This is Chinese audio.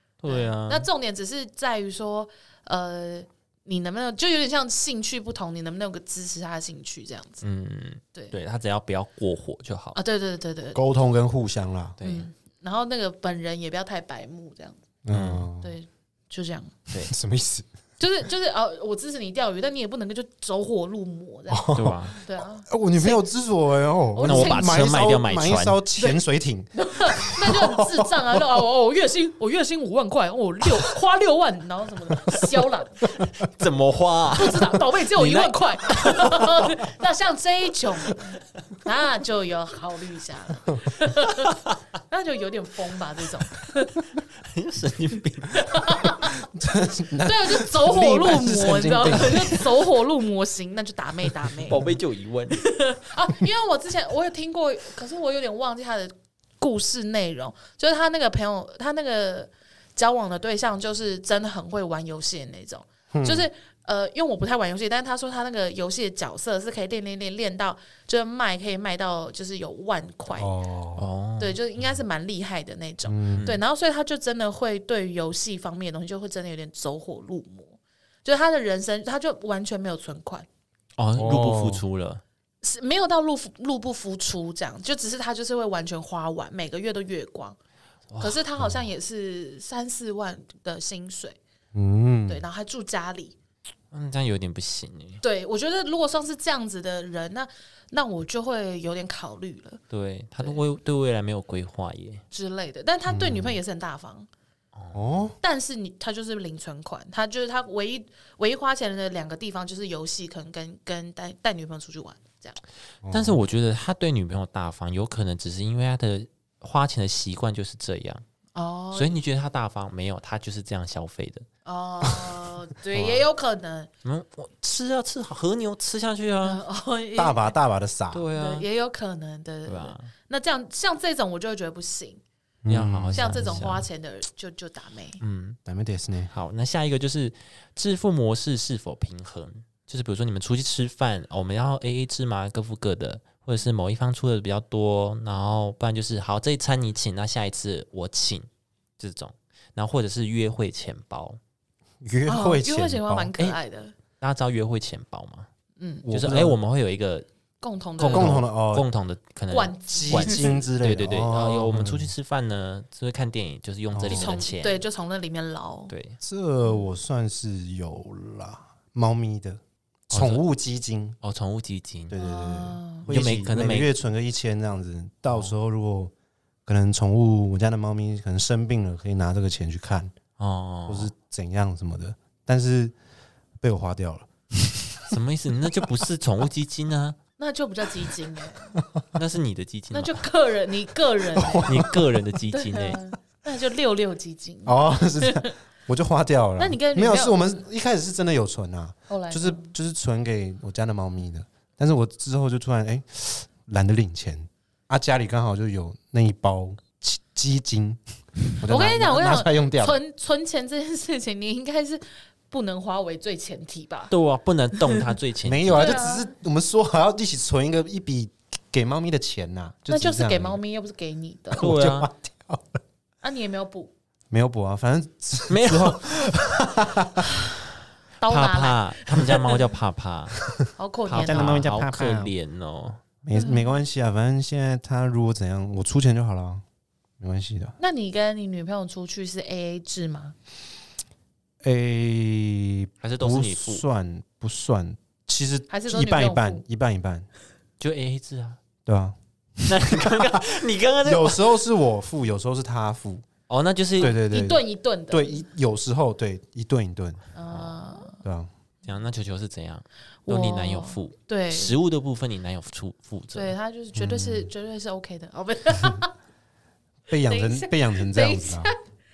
对啊，那重点只是在于说，呃，你能不能就有点像兴趣不同，你能不能有个支持他的兴趣这样子？嗯，对对他只要不要过火就好。啊，对对对对对。沟通跟互相啦，对 然后那个本人也不要太白目这样子，嗯，对，就这样。 什么意思？就是就是呃，我支持你钓鱼，但你也不能够就走火入魔这样。 对吧？对啊，哎我女朋友之所哎哦，那我把买一车卖艘掉买买一船艘潜水艇，那就很智障啊！就啊我我月薪我月薪五万块，我六花六万，然后什么的， 肖朗怎么花、啊？ 不知道，宝贝只有你一那万块。 那像这一种，那就要考虑一下了，那就有点疯吧这种。你神经病！对啊，就走火入另一半是魔，神你知经道吗？病就走火入魔型，那就打妹打妹宝贝就有一问， 啊！因为我之前我有听过，可是我有点忘记他的故事内容。就是他那个朋友，他那个交往的对象，就是真的很会玩游戏的那种，嗯就是。呃，因为我不太玩游戏，但是他说他那个游戏的角色是可以练练练练到，就是卖可以卖到就是有万块，哦，哦，对，就是应该是蛮厉害的那种。嗯，对，然后所以他就真的会对于游戏方面的东西就会真的有点走火入魔，就是他的人生他就完全没有存款，哦，入不敷出了，是没有到入不入不敷出这样，就只是他就是会完全花完，每个月都月光。可是他好像也是三四万的薪水，嗯，对，然后还住家里。嗯，这样有点不行哎。对我觉得如果算是这样子的人，那那我就会有点考虑了对他都未对未来没有规划耶，之类的。但他对女朋友也是很大方，嗯哦，但是你他就是零存款，他就是他唯一唯一花钱的两个地方就是游戏，可能跟跟带带女朋友出去玩这样。但是我觉得他对女朋友大方，有可能只是因为他的花钱的习惯就是这样，哦所以你觉得他大方没有？他就是这样消费的。哦，对，也有可能，嗯，我吃啊吃好和牛吃下去啊，哦，也大把大把的撒，对啊，也有可能的。对对啊吧？那这样像这种我就会觉得不行，你要好好想像一这种想花，钱的就就打妹。嗯，ダメですね。好，那下一个就是支付模式是否平衡？就是比如说你们出去吃饭，哦我们要 A A 制吗？各付各的，或者是某一方出的比较多，然后不然就是好这一餐你请，那下一次我请这种，然后或者是约会钱包。约哦，会约会情钱包况蛮可爱的，大家知道约会钱包吗？嗯，就是我不哎、知道我们会有一个共同的共共同的哦，共同的可能管基管金之类的，对对对，哦然后有我们出去吃饭呢，就是看电影，就是用这里面的从钱，哦对，就从那里面捞。对这我算是有啦，猫咪的宠物基金，哦，宠物基金，对对对对哦会就一每起可能每每个月存个一千这样子，到时候如果可能宠物我家的猫咪可能生病了，可以拿这个钱去看，哦，或是怎样什么的，但是被我花掉了。什么意思？那就不是宠物基金啊，那就不叫基金哎， 那是你的基金嘛，那就个人你个人欸你个人的基 金欸对诶、啊那就六六基金。哦， 是这样，我就花掉了。那你跟没有女朋友哎是我们一开始是真的有存啊，后来呢就是就是存给我家的猫咪的，但是我之后就突然哎懒得领钱啊，家里刚好就有那一包基基金，就我跟拿你讲我跟你拿讲出来用掉了。存存钱这件事情，你应该是不能花为最前提吧？对啊，不能动它最前，没有啊，就对只啊是我们说好要一起存一个一笔给猫咪的钱呐、那就是给猫咪，咪，又不是给你的对啊 我就花掉了啊，你也没有补，没有补啊，反正 没有刀怕拿来，怕，他们家猫叫怕 怕，好可怕怜家啊的！猫咪叫好怕可怕哦怜哦。没嗯没关系啊，反正现在它如果怎样，我出钱就好了啊，没关系的。那你跟你女朋友出去是 A A 制吗？诶、还是都是不你付，算不算，其实还是都一女朋半友一付半，一半一半，就 A A 制啊。对啊。那你刚刚你刚刚 在有时候是我付，有时候是他付，哦，那就是对对一对，顿一顿的，对一有时候对一顿一顿，啊，对啊。这样。那球球是怎样？都你我男友付，对食物的部分你男友出负责。对，他就是绝对嗯是绝对是 OK 的，哦不是， 被养等一下成被养成这样子啊，